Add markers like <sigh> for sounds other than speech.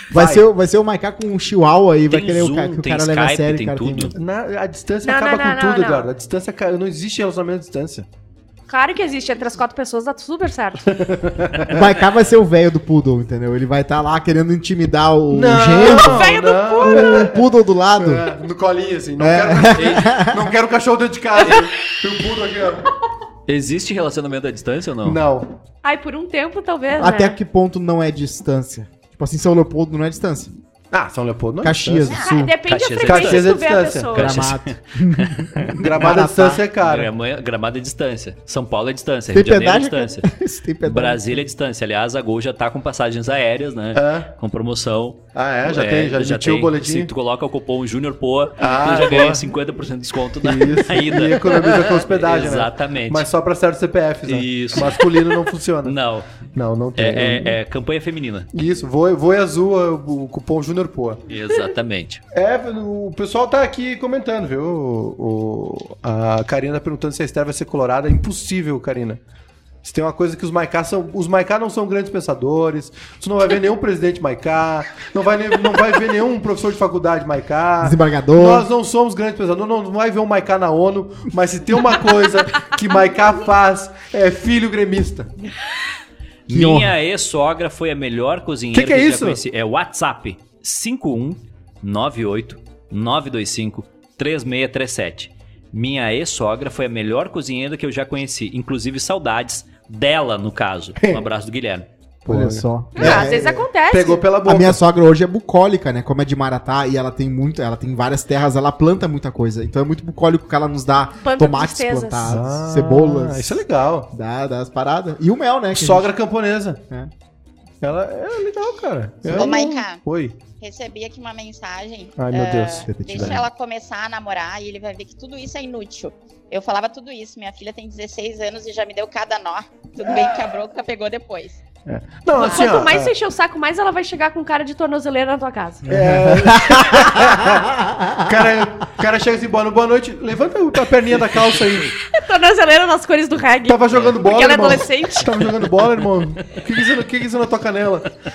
Vai ser, o- vai ser o Maiká com um chihuahua aí, vai Tem querer o Zoom, cara, que o tem cara leva a Skype, sério. tem cara, tudo. Na- a distância Não, acaba não, com não, tudo, não, Eduardo. não. A distância ca- não existe relacionamento à distância. Claro que existe, entre as quatro pessoas dá super certo. O Maiká vai ser o velho do poodle, entendeu? Ele vai estar lá querendo intimidar o genro, velho do não. o poodle do lado. É, no colinho, assim. Não, quero, não quero cachorro dentro de casa. Tem um burro aqui, ó. Existe relacionamento à distância ou não? Não. Ai, por um tempo, talvez, Até né? que ponto não é distância? Tipo assim, São Leopoldo não é distância. Ah, São Leopoldo não é Caxias do distância. Sul. depende da Caxias é frequência que tu vê distância. a pessoa. Caxias- <laughs> Gramado. Gramado à distância é cara. Grama- Gramado é distância. São Paulo é distância. Tem Rio de Janeiro é pedágio? <laughs> distância. <laughs> cara? Se Tem pedágio. Brasília é distância. Aliás, a Gol já tá com passagens aéreas, né? É. Com promoção. Ah, é? Já tem? Já emitiu o tem. boletim? Se tu coloca o cupom Júnior Poa, Ah, tu já ganha boa. 50% de desconto na, Isso. <laughs> na ida. E economiza com hospedagem, né? Exatamente. Mas só pra certos CPFs, né? Isso. Masculino não funciona. Não, Não, não tem. um- é, é- é campanha feminina. Isso, vou, vou azul é o cupom Júnior Poa. Exatamente. É, o pessoal tá aqui comentando, viu? O- o- a Karina tá perguntando se a Esther vai ser colorada. É Impossível, Karina. Se tem uma coisa que os Maiká são. Os Maiká não são grandes pensadores. Tu não vai ver nenhum presidente Maiká. Não vai, nem- não vai ver nenhum professor de faculdade Maiká. Ah, Desembargador. Nós não somos grandes pensadores. Não, não vai ver um Maiká na ONU. Mas se tem uma coisa que Maiká faz, é filho gremista. Que Minha honra. ex-sogra foi a melhor cozinheira Que que é eu já isso? conheci. É WhatsApp 5198 925 3637. Minha ex-sogra foi a melhor cozinheira que eu já conheci. Inclusive saudades dela, no <laughs> caso. Um abraço do Guilherme. Olha só. Ah, às vezes acontece. É. Pegou pela É A boca. minha sogra hoje é bucólica, né? Como é de Maratá e ela tem muito, ela tem várias terras, ela planta muita coisa. Então é muito bucólico que ela nos dá Planta tomates tristezas. plantados, Ah, cebolas. Isso é legal. Dá, dá as paradas. E o é mel, né? que a gente- Sogra camponesa. É. Ela é legal, cara. Ô, Eu- Maiká. Oi. Recebi aqui uma mensagem. Ai, meu Deus. É, Deixa ela começar a namorar e ele vai ver que tudo isso é inútil. Eu falava tudo isso. Minha filha tem 16 anos e já me deu cada nó. Tudo bem que a broca pegou depois. Não, assim, ó, Quanto é. mais você encher o saco, mais ela vai chegar com cara de tornozeleira na tua casa. <laughs> o <laughs> cara, o cara chega assim, boa no- boa noite, levanta o- a perninha da calça aí. tornozeleira nas cores do reggae. <laughs> Tava jogando bola, Porque ela é Tá irmão. <laughs> adolescente. Tava jogando bola, irmão. O que que isso, o que que isso na tua canela?